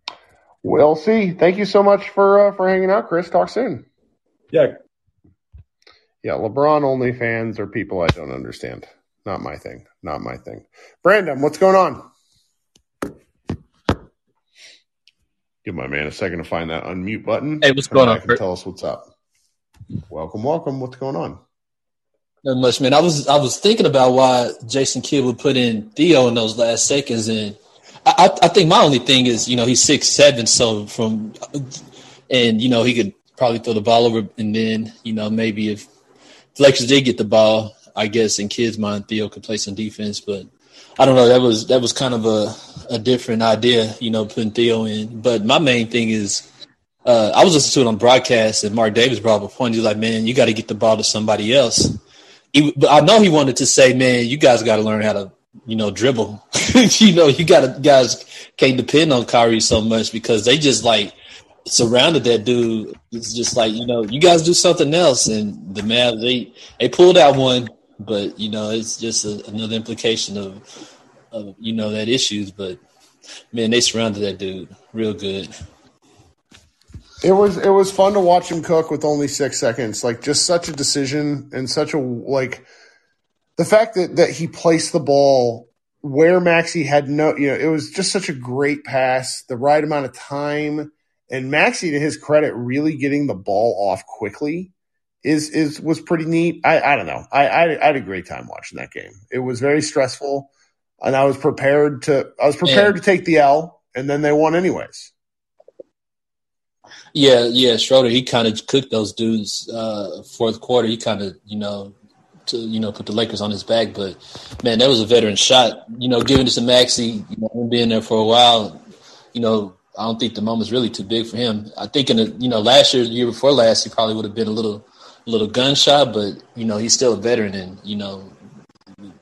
We'll see. Thank you so much for uh, for hanging out, Chris. Talk soon. Yeah. Yeah, LeBron only fans are people I don't understand. Not my thing. Not my thing. Brandon, what's going on? Give my man a second to find that unmute button. Hey, what's going on? Tell us what's up. Welcome, welcome. What's going on? Not much, man. I was I was thinking about why Jason Kidd would put in Theo in those last seconds, and I, I think my only thing is you know he's six seven, so from and you know he could probably throw the ball over, and then you know maybe if the Lakers did get the ball, I guess in Kidd's mind, Theo could play some defense, but I don't know. That was that was kind of a, a different idea, you know, putting Theo in. But my main thing is, uh, I was listening to it on broadcast, and Mark Davis brought up a point. He's like, "Man, you got to get the ball to somebody else." He, but I know he wanted to say, "Man, you guys got to learn how to, you know, dribble." you know, you got to guys can't depend on Kyrie so much because they just like surrounded that dude. It's just like you know, you guys do something else, and the Mavs they they pulled out one but you know, it's just a, another implication of, of you know that issues. But man, they surrounded that dude real good. It was it was fun to watch him cook with only six seconds. Like just such a decision and such a like the fact that that he placed the ball where Maxi had no you know, it was just such a great pass, the right amount of time. And Maxi, to his credit, really getting the ball off quickly is is was pretty neat. I I don't know. I, I, I had a great time watching that game. It was very stressful, and I was prepared to I was prepared yeah. to take the L, and then they won anyways. Yeah, yeah, Schroeder. He kind of cooked those dudes uh, fourth quarter. He kind of you know to you know put the Lakers on his back, but man, that was a veteran shot. You know, giving it to Maxi, you know, being there for a while. You know, I don't think the moment's really too big for him. I think in the you know last year, the year before last, he probably would have been a little little gunshot, but you know he's still a veteran, and you know.